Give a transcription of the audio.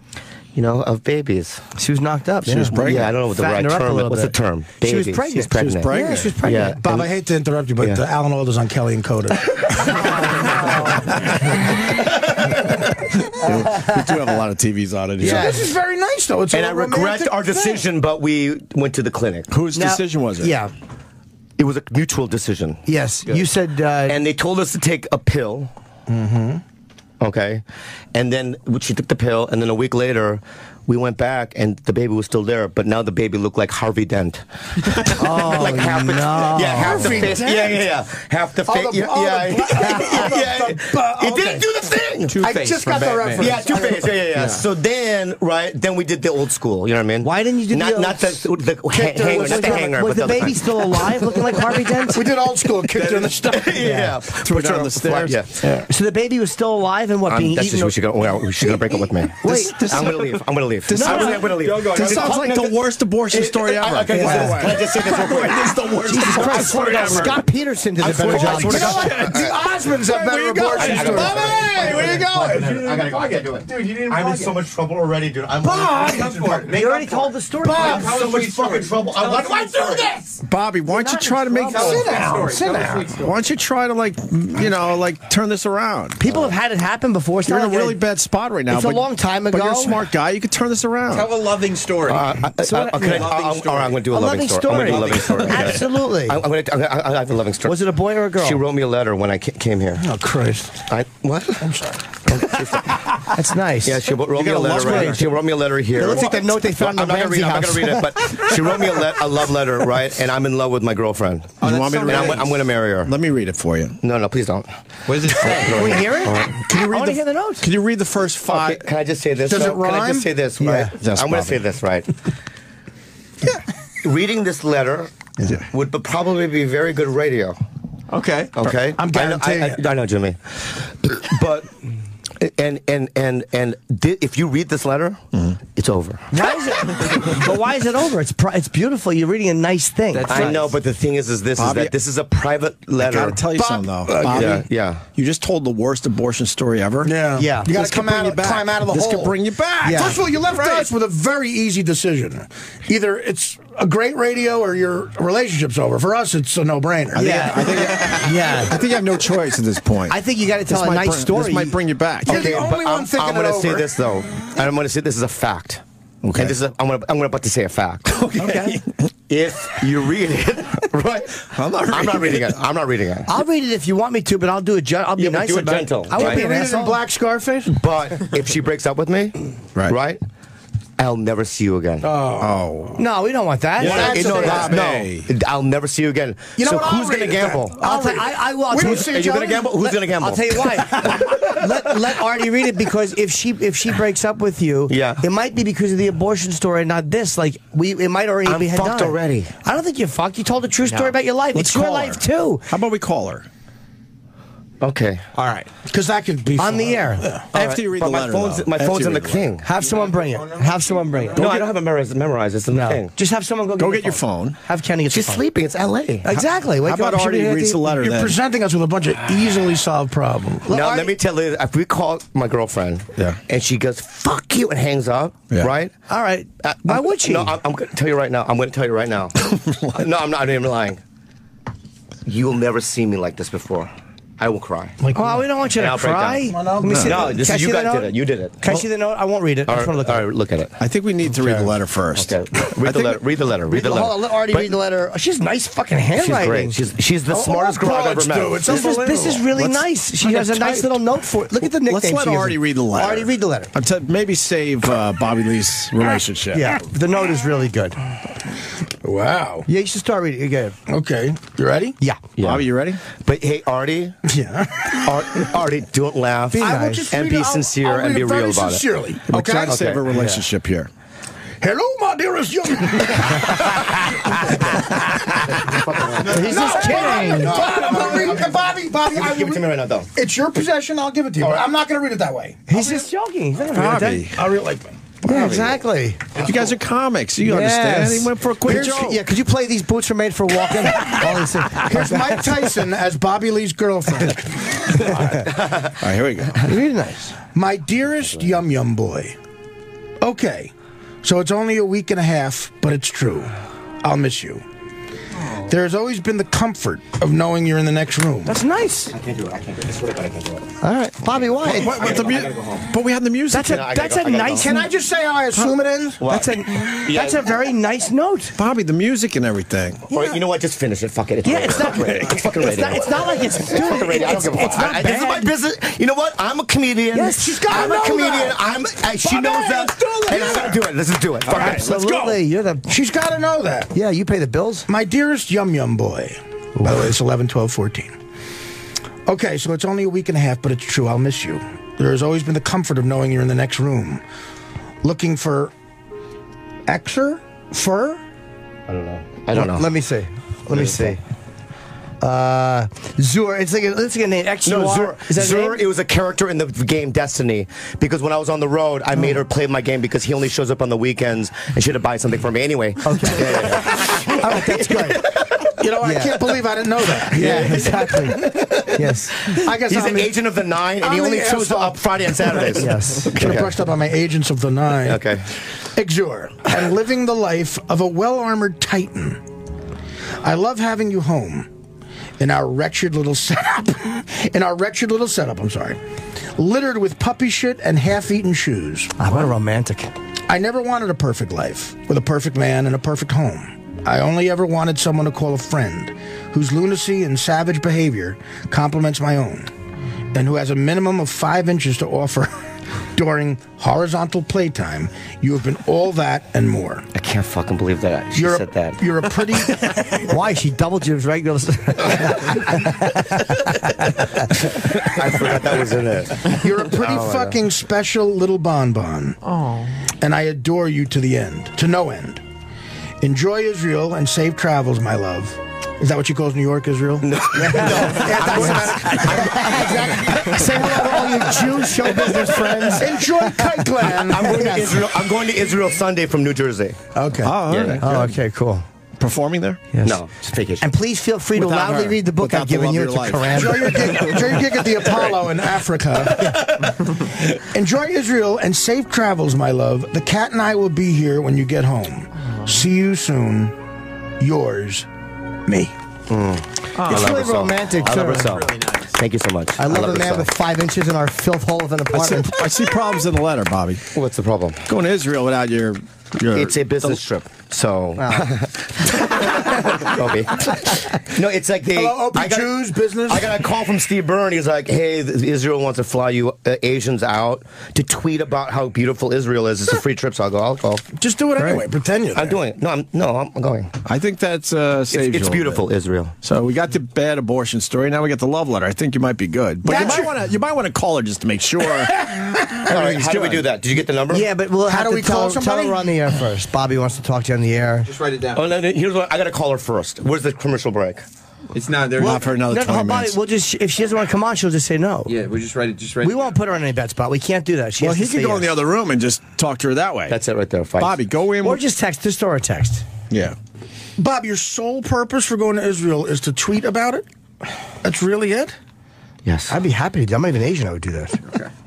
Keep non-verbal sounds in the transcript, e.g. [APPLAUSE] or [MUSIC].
you know, of babies. She was knocked up. She yeah. was pregnant. Yeah, I don't know what the Fattened right her up a term is. little What's the bit. term? She was Babies. pregnant. She's pregnant. pregnant. Yeah, she was pregnant. Yeah. Bob, I hate to interrupt you, but Yeah. uh, Alan Alda's on Kelly and Coda. [LAUGHS] We do have a lot of TVs on it. here. So this is very nice, though. It's And I regret romantic our thing. decision, but we went to the clinic. Whose Now- decision was it? Yeah. It was a mutual decision. Yes. You said. Uh, and they told us to take a pill. Mm-hmm. Okay, and then she took the pill, and then a week later, we went back, and the baby was still there, but now the baby looked like Harvey Dent. [LAUGHS] oh like half the, no. yeah, half Harvey the face, Dent? yeah, yeah, yeah, half the face, [LAUGHS] yeah, yeah, the- yeah, the- the- It didn't do the thing. Two I Face just from got the Batman. reference. Yeah, two face. Yeah, yeah, yeah, So then, right? Then we did the old school. You know what I mean? Why didn't you do not the not the, the ha- hanger, with not the- the hanger, was but the baby [LAUGHS] still alive, looking like Harvey Dent? We did old school, kicked her in the stomach. yeah, Threw her Push down up the stairs. Yeah. So the baby was still alive and what Um, being that's just what she's gonna. Well, she's gonna break up with me. Wait, I'm gonna leave. I'm gonna leave. This I'm, sounds gonna, like- I'm gonna leave. This sounds like the worst abortion story I- ever. I- Can I just? Can I just say this real quick? This is the worst Jesus Christ, story ever. Scott Peterson did a better swear- job. You know what? [LAUGHS] The Osmonds have better Where you going? abortion stories. Bobby, where you going? I gotta go. I gotta do it. Dude, you didn't I'm in so much trouble already, dude. I'm Bob! You already told the story. I'm so much fucking trouble. I- Why do I do this? Bobby, why don't you try to make. Sit down. Sit down. Why don't you try to like you know like turn this around? People have had it happen before. You're in a really bad spot right now. It's a long time ago. But you're a smart guy. You could turn turn this around. Tell a loving story. Uh, I- So I- what- okay, Loving I- I'm- story. all right, I'm going to do a, A loving story. I'm going to do a loving story. Absolutely. I'm, I'm going to. I, I have a loving story. Was it a boy or a girl? She wrote me a letter when I came here. Oh Christ! I, what? I'm sorry. That's nice. Yeah, she wrote me a a love letter. Right, story. she wrote me a letter here. It looks like the note they found I'm in not the gonna read. I'm not going to read it, but she wrote me a, le- a love letter, right? And I'm in love with my girlfriend. you want me to and read I'm. I'm going to marry her. Let me read it for you. No, no, please don't. what does it say? [LAUGHS] Can we hear it? Can you I read want the, to hear the note. Can you read the first five? Okay, can I just say this? Does though? it Can I rhyme? just say this, Yeah. right? Yes, I'm going to say this, right? [LAUGHS] Reading this letter Yeah. would probably be very good radio. Okay. Okay, I'm I know, I, guaranteeing I, I know Jimmy, but and and and and di- if you read this letter, mm-hmm. it's over. Why is it? [LAUGHS] but why is it over? It's pri- it's beautiful. You're reading a nice thing. That's I nice. know, but the thing is, is this Bobby, is that this is a private letter. I gotta tell you Bob- something though, Bobby. yeah, yeah. You just told the worst abortion story ever. Yeah, Yeah. You gotta could come out, you back. climb out of the This hole. could bring you back. Yeah. First of all, you left Right. us with a very easy decision. Either it's a great radio or your relationship's over. For us, it's a no-brainer. yeah, I think yeah. I think you [LAUGHS] have no choice at this point. I think you got to this tell a nice bring, story. This might bring you back. You're the only one I'm, thinking I'm gonna say this though, and I'm going to say this is a fact. Okay. And this is a, I'm going to I'm going to about to say a fact. [LAUGHS] Okay. If you read it, [LAUGHS] right? I'm not I'm not reading reading it. I'm not reading it. I'll read it if you want me to, but I'll do it. Gen- I'll be Yeah, nice do it about gentle, I won't right? be You an read it asshole. in Black Scarface? But if she breaks up with me, Right. right, I'll never see you again. Oh, oh. No, we don't want that. Yeah, that's no, that's- no, I'll never see you again. You know so what? I'll who's going to read it gamble? I'll I'll tell. I, I will. I'll We you- see Are you going to gamble? Who's going to gamble? I'll tell you why. [LAUGHS] let let Artie read it because if she if she breaks up with you, Yeah. it might be because of the abortion story, and not this. Like we, it might already I'm be fucked done. already. I don't think you're fucked. You told a true story about your life. Let's it's your call life too. How about we call her? Okay. All right. Because that could be On fun. the air. Yeah. After you read But the my letter, phone's, though. my After phone's in the read letter. king. Have someone bring it. Have someone bring it. No, I don't have it memorized. memorized. It's in the No. king. Just have someone go. Go get, get your phone. Have Kenny get She's the phone. sleeping. It's L.A. Exactly. Wake How about up. Artie reads the letter You're then? presenting us with a bunch of easily solved problems. Now Artie- let me tell you, if we call my girlfriend, Yeah. and she goes "fuck you" and hangs up, Yeah. right? All right. Uh, Why I'm- would she? No, I'm, I'm going to tell you right now. I'm going to tell you right now. [LAUGHS] no, I'm not even lying. You'll never see me like this before. I will cry. Like, Oh, we don't want you And to I'll cry. down. Well, no, Let me see. No, Can this is you see the guys did it. You did it. Can I see the note? I won't read it. I just want to look all at it. right, look at it. I think we need to read the letter first. Okay, read the think- letter. Read the letter. Read the letter. Hold on, let Artie But read the letter. Oh, she has nice fucking handwriting. She's great. She's she's the Oh, smartest girl I've ever met. do. It's This is, this is really Let's- nice. She has a a nice little note for it. Look at the nickname. Let's let she gives Artie it. read the letter. Already read the letter. I'm t- maybe save uh, Bobby Lee's relationship. Yeah, the note is really good. Wow. Yeah, you should start reading again. Okay. You ready? Yeah. Yeah. Bobby, you ready? But hey, Artie, Yeah. [LAUGHS] Ar- Artie, don't laugh. Be I will nice. just And be it. I'll- sincere I'll and be real about it. sincerely. We're Okay. trying to save a relationship here. Hello, my dearest young. [LAUGHS] He's just kidding. No, I'm not reading it. Bobby, Bobby, I Give it to me right now, though. it's your possession. I'll give it to you. But I'm not going to read it that way. He's just joking. He's not gonna read Bobby, that. I'll read it like Yeah, exactly. you guys are comics. You understand? Yes. He went for a quick joke. Yeah, could you play these boots are made for walking? [LAUGHS] Here's Mike Tyson as Bobby Lee's girlfriend. [LAUGHS] All right, here we go. Really nice. My dearest Yum Yum boy. Okay, so it's only a week and a half, but it's true. I'll miss you. There has always been the comfort of knowing you're in the next room. That's nice. I can't do it. I can't do it. I swear to God, I can't do it. All right, Bobby. Why? What, what the mu- but we had the music. That's a I gotta that's go. a I gotta nice. Can I just say how I assume it ends? That's a [LAUGHS] that's a very nice note. Bobby, the music and everything. Or, you know what? Just finish it. Fuck it. It's Yeah, it's not. It's fucking radio. It's not, it's not like it's. Dude, Fucking radio. I don't it's, give a fuck. it's not I- This is my bad. business. You know what? I'm a comedian. Yes, she's gotta I'm a comedian. that. I'm. Uh, she Bobby, knows that. let's do it. And I gotta do it. Let's just do it. Fuck it. Absolutely, you're the. She's got to know that. Yeah, you pay the bills. My dearest Yum Yum boy. By the way, it's 11, 12, 14. Okay, so it's only a week and a half, but it's true. I'll miss you. There has always been the comfort of knowing you're in the next room. Looking for Xer? Fur? I don't know. I don't know. Let me see. Let me see. Uh, Xur. It's like a, it's like a name. X No, Xur, Is that Xur name? it was a character in the game Destiny. Because when I was on the road, I made her play my game because he only shows up on the weekends and she had to buy something for me anyway. Okay. Yeah, yeah, yeah. [LAUGHS] All right, that's great. You know, I can't believe I didn't know that. Yeah, exactly. Yes. I guess He's I'm an the- agent of the nine and he I'm only shows asshole. up Friday and Saturdays. [LAUGHS] Yes. Should have Okay. brushed up on my agents of the nine. Okay. Exure and living the life of a well armored titan. I love having you home in our wretched little [LAUGHS] setup. in our wretched little setup, I'm sorry. Littered with puppy shit and half eaten shoes. Ah, what a romantic. I never wanted a perfect life with a perfect man and a perfect home. I only ever wanted someone to call a friend whose lunacy and savage behavior complements my own, and who has a minimum of five inches to offer [LAUGHS] during horizontal playtime. You have been all that and more. I can't fucking believe that she You're said a, that. You're a pretty. [LAUGHS] Why? She doubled your regular. [LAUGHS] I forgot that was in it. You're a pretty oh, fucking special little bonbon. Oh. And I adore you to the end, to no end. Enjoy Israel and safe travels, my love. Is that what you call New York, Israel? No. [LAUGHS] no. exactly. Say hello to all your Jew show business friends. Enjoy Kiteland. I'm going to Israel. I'm going to Israel Sunday from New Jersey. Okay. Oh, all right. Oh, okay, cool. Performing there? Yes. No, it's vacation. And please feel free to loudly her. read the book Without I've given you. of It's your a life. Enjoy your, gig, enjoy your gig at the [LAUGHS] Apollo in Africa. [LAUGHS] Enjoy Israel and safe travels, my love. The cat and I will be here when you get home. See you soon. Yours, me. Hmm. It's I love really her so. romantic, I love her too. so. Thank you so much. I love, a man so. with five inches in our filth hole of an I see, apartment. I see problems in the letter, Bobby. What's the problem? Going to Israel without your. Your It's a business trip, so. [LAUGHS] Kobe. no, it's like they. Hello, Opie I got- Jews business. I got a call from Steve Byrne. He's like, "Hey, Israel wants to fly you uh, Asians out to tweet about how beautiful Israel is. It's a free trip." So I'll go. I'll go. Just do it anyway. Pretend you're I'm doing it. No, I'm no, I'm going. I think that's uh, It's, saves you it's beautiful, bit. Israel. So we got the bad abortion story. Now we got the love letter. I think you might be good, but you might want to. You might want to call her just to make sure. [LAUGHS] All right, how do we do that? Did you get the number? Yeah, but we'll How do to we tell, call tell somebody? her on the air first. Bobby wants to talk to you on the air. Just write it down. Oh no, no, here's what I got to call her first. Where's the commercial break? It's not there. Not for another No, twenty no, Bobby, minutes. we'll just if she doesn't want to come on, she'll just say no. Yeah, we just write it. Just write. We it won't down. put her on any bet spot. We can't do that. She well, has he to could say go in the yes. other room and just talk to her that way. That's it right there. Five. Bobby. Go in. Or with- just text, just or a text. yeah. Bob, your sole purpose for going to Israel is to tweet about it? That's really it? Yes. I'd be happy to. do I'm not even Asian. I would do that.